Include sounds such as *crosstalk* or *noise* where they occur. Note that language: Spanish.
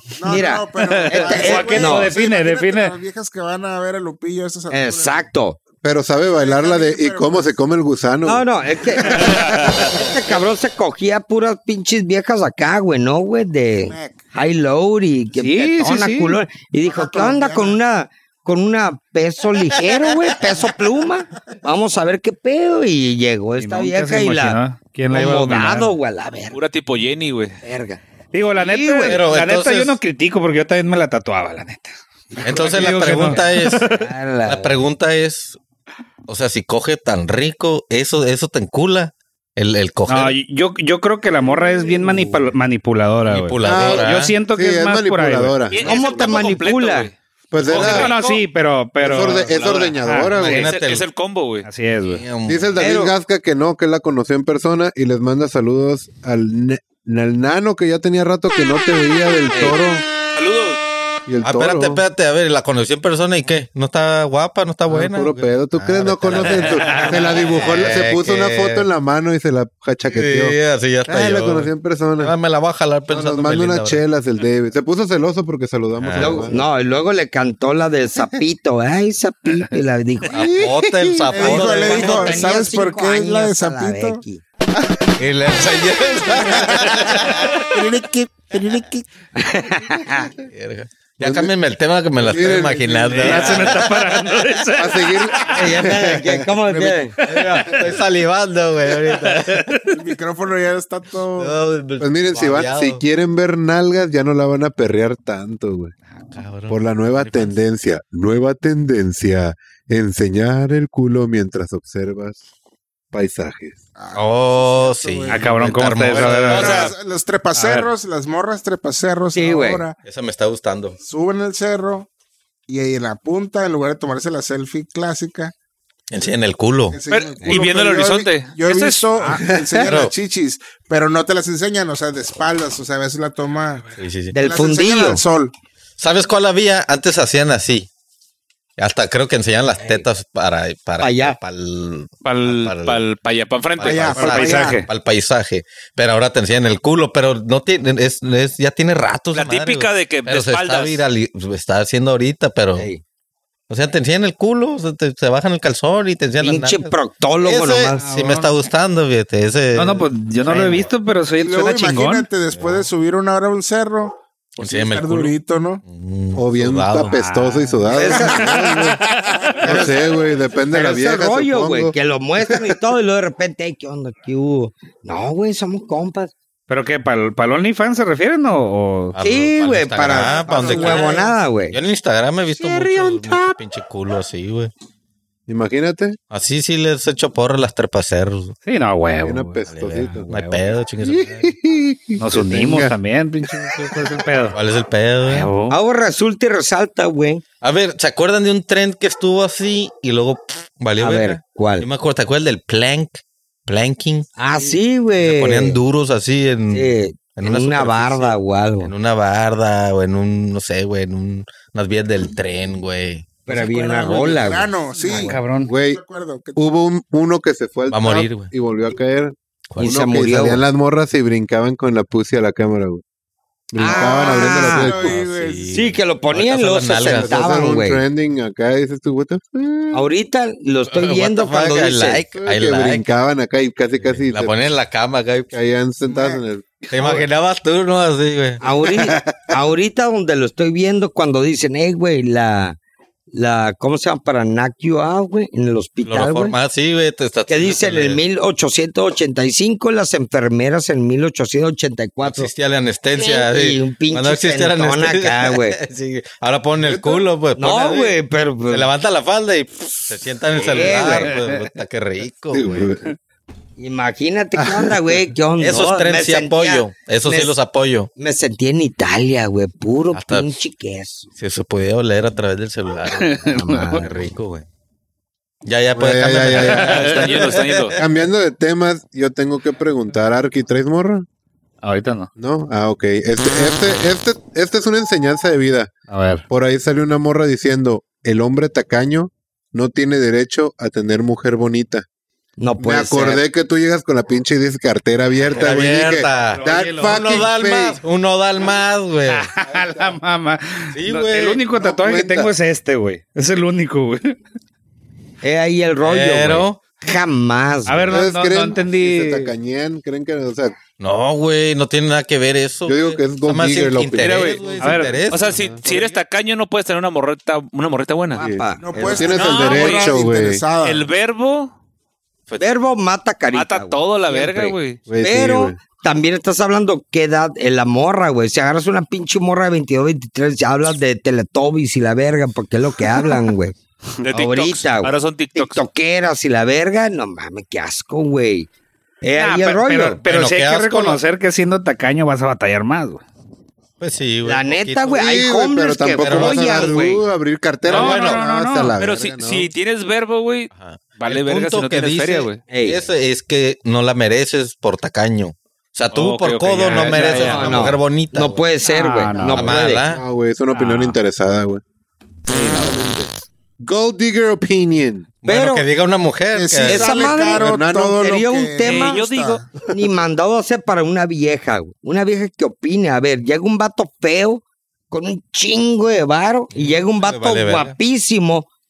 No, Mira, no, pero- *laughs* este- Ay, güey, no, o sea, define, imagínate define. Las viejas que van a ver a Lupillo, esas alturas. Exacto. pero sabe bailar la de y cómo se come el gusano. No, no, *laughs* es que este cabrón se cogía puras pinches viejas acá, güey, ¿no, güey? De high low y que Sí, petona, sí, sí. culón. Y dijo, ¿qué onda con una, con una peso ligero, güey? Peso pluma. Vamos a ver qué pedo. Y llegó esta nunca vieja se y la... imaginó quién la iba a como dominar. dado, güey, a la *laughs* verga. Pura tipo Jenny, güey. verga. Digo, la Sí, neta, güey. Pero la neta entonces- yo no critico porque yo también me la tatuaba, la neta. Entonces Digo la que pregunta es, *laughs* A la- la pregunta es, o sea, si coge tan rico, eso, eso te encula. El, el coger No, yo, yo creo que la morra es bien manipa- manipuladora, güey. manipuladora. Yo siento que Sí, es, es más por ahí. güey. manipuladora. Y- ¿Cómo es el te combo completo, manipula? güey. Pues O sea, No, era, no, sí, pero... pero Es orde- es ordeñadora, Ah, güey. Es, Imagínate el, el- es el combo, güey. Así es, güey. Damn. dice el David Pero- Gasca que no, que la conoció en persona y les manda saludos al, ne- al nano que ya tenía rato que no te veía del toro Saludos. y el Ah, toro. espérate, espérate, a ver, la conocí en persona y qué, no está guapa, no está Ah, buena. puro ¿o qué? pedo. ¿Tú Ah, crees no vete a la conoces? verga. tu- se la dibujó, Eh, se puso una que- foto en la mano y se la jachaqueteó. Sí, así ya está. Ah, la yo. conocí en persona. Ah, me la va a jalar No, nos pensando. manda Belinda, unas bro. chelas el David. Se puso celoso porque saludamos Ah. a la Luego- mamá. no, y luego le cantó la de Zapito. Ay, Zapito. Y la dijo... Zapote, el Le dijo, zapote. le dijo, "Cuando tenía ¿sabes por cinco qué es la de años, a Zapito? *laughs* Becky". Y le enseñé. Piririqui, piririqui. Verga. Ya cámbienme el tema que me la estoy Miren, imaginando. Ya se me está parando. esa. A seguir. *laughs* ¿Cómo que? Estoy salivando, güey, ahorita. El micrófono ya está todo. Pues miren, si, van, si quieren ver nalgas, ya no la van a perrear tanto, güey. Ah, Por la nueva tendencia. Nueva tendencia. Enseñar el culo mientras observas paisajes. Oh, sí. Ah, cabrón, ¿cómo Está está hermoso. eso? O sea, Ahora, los trepacerros, las morras trepacerros Sí, güey. ahora Esa me está gustando. suben el cerro y ahí en la punta, en lugar de tomarse la selfie clásica, Enseñen el culo. enseñan Pero- el culo. y viendo el Pero yo he- horizonte. Yo he Eso es- Ah. visto enseñan Claro. las chichis, pero no te las enseñan, o sea, de espaldas, o sea, a veces la toma. Sí, sí, sí. Del las enseñan fundillo. al sol. ¿Sabes cuál había? Antes hacían así. Hasta creo que enseñaban las tetas para, para Pa' allá. para el- Pa'l, Pa'l- pa'l, pa' allá, pa' enfrente. para *laughs* el allá, paisaje, para paisaje. para el paisaje. Pero ahora te enseñan el culo, pero no tiene, es, es- ya tiene ratos. La típica de que de pero se espaldas. está, virali- está haciendo ahorita, pero. Ey. O sea, te enseñan el culo, o sea, te, se bajan el calzón y te enseñan las Pinche nalgas. proctólogo Ese nomás. sí me está gustando, fíjate. Ese, No, no, pues yo no lo he visto, pero soy, Y luego suena chingón. imagínate después de subir una hora a un cerro, pues sí, Enséñame el estar culo. durito, ¿no? Mm, O bien sudado. apestoso y sudado. *laughs* no sé, güey. Depende de Pero la ese vieja. rollo, güey, supongo. *laughs* que lo muestran y todo, y luego de repente, ay, ¿qué onda? ¿Qué hubo? No, güey, somos compas. ¿Pero qué? ¿Para el OnlyFans se refieren o...? o- Para- Sí, para güey, Instagram, Ah, para, para donde para huevonada, güey. Yo en Instagram he visto mucho, mucho pinche culo así, güey. Imagínate. Así sí les echo porra a las trepaceros. Sí, no, huevo. Bien Eh, güey. apestosito. *laughs* No hay Huevo. pedo, chingues. Nos Que unimos tenga. también, *laughs* pinche. ¿Cuál es el pedo? ¿Cuál es el pedo? eh? Huevo. Ahora resulta y resalta, güey. A ver, ¿se acuerdan de un tren que estuvo así y luego pff, valió A verga? ver, ¿cuál? Yo me acuerdo, ¿te acuerdas del plank? Planking. Ah, sí, Se güey. ponían duros así en, Sí, en en una una, superficie. barda o algo. en una barda o en un, no sé, güey, en un, unas vías del tren, güey. Pero había una güey. rola, güey. Plano, sí. Ah, cabrón. Güey, Me acuerdo que- hubo un- uno que se fue al Va a top morir, güey. y volvió a caer. ¿Cuál? Y Uno se pues que murió, salían güey. las morras y brincaban con la pussy a la cámara, güey. Brincaban Ah, abriendo la pussy. sí, güey. Sí, que lo Ahorita ponían y luego son se las nalgas. Empezó a hacer sentaban, un güey. trending acá y dices tú, what the fuck? Ahorita lo What estoy the viendo fuck, cuando I dice. like, I que like. brincaban acá y casi casi La se ponían en la cama, güey. caían sentadas en el... Te imaginabas tú, ¿no? Así, güey. Ahorita, *laughs* ahorita donde lo estoy viendo, cuando dicen, hey, güey, la, la, ¿cómo se llama? Para knock you out, güey, en el hospital, güey. Ah, sí, güey. te estás- Que dice en el 1885, las enfermeras en No 1884. existía la anestesia. Sí, sí. y un pinche Cuando no existía la sentón anestesia. acá, güey. *laughs* Sí, Ahora ponen el culo, pues. ponen No, ahí. güey, pero. pues, Se levanta la falda y pff, se sienta en el celular. pues, puta, qué rico, güey. Imagínate qué *laughs* onda, güey, qué onda. Esos Me trenes sí sentía- apoyo. Esos sí me- los apoyo. Me sentí en Italia, güey, puro Hasta- pinche queso. Si se pudiera oler a través del *laughs* celular. güey. Qué rico, güey. Ya, ya, puedes Ya, ya, cambiar. ya, ya, Están yendo, están yendo. Cambiando de temas, yo tengo que preguntar, Arqui, ¿traes morra? Ahorita no. No, ah, ok. Este, este, este, este es una enseñanza de vida. A ver. Por ahí salió una morra diciendo, el hombre tacaño no tiene derecho a tener mujer bonita. No Me puede acordé ser. que tú llegas con la pinche y dices cartera abierta, güey. Dije, Abierta. that Uno fucking da al más, face. uno da al más, güey. A la mamá. Sí, No, güey. el único No tatuaje que cuenta. tengo es este, güey. Es el único, güey. Es ahí el rollo, güey. Pero, Jamás. A ver, no, ¿Ustedes no, creen no entendí. que se tacañean? ¿Creen que, o sea, no, güey, no tiene nada que ver eso. Yo digo güey. que es Nada más Gold Digger in- la interés, opinión. güey, A ver, interés. O sea, si, si eres tacaño, no puedes tener una morreta, una morreta buena. Sí. Papá, No Ah, eh, el puedes Tienes tener el morras derecho, güey. interesadas. El verbo verbo mata carita. Pues, mata güey, todo la siempre. verga, güey. güey, sí, Pero güey. también estás hablando qué edad en la morra, güey. Si agarras una pinche morra de 22, 23, ya hablas de Teletubbies y la verga, porque es lo que *laughs* hablan, güey. De TikToks. Ahorita, güey. Ahora son TikToks. TikTokeras y la verga, no mames, qué asco, güey. Eh, Ah, ahí el pero, rollo. pero, pero Bueno, sí qué hay que asco, reconocer que siendo tacaño vas a batallar más, güey. Pues sí, güey. la un neta, poquito. güey, hay Sí, güey, hombres que tampoco vas a follan, andar, güey. uh, abrir cartera. No, bueno, no, no, no, hasta no. la Pero verga, si, ¿no? si tienes verbo, güey, Ajá. vale El verga si punto no tienes dice feria, güey. Ey. Eso es que no la mereces por tacaño. O sea, tú Ok, por ok, codo ya, no ya, mereces ya, una no. mujer bonita. No güey. puede ser, Ah, güey. no. No, Jamás, puede. ¿verdad? No, güey, es una opinión Ah. interesada, güey. Gold Digger Opinion. Bueno, Pero- que diga una mujer. Que sí que- Esa sale madre, caro Hernán, todo sería lo un que tema- gusta. eh, Yo digo- Ni mandado a hacer para una vieja, güey. Una vieja que opine. A ver, llega un vato feo con un chingo de varo y llega un vato vale verga. guapísimo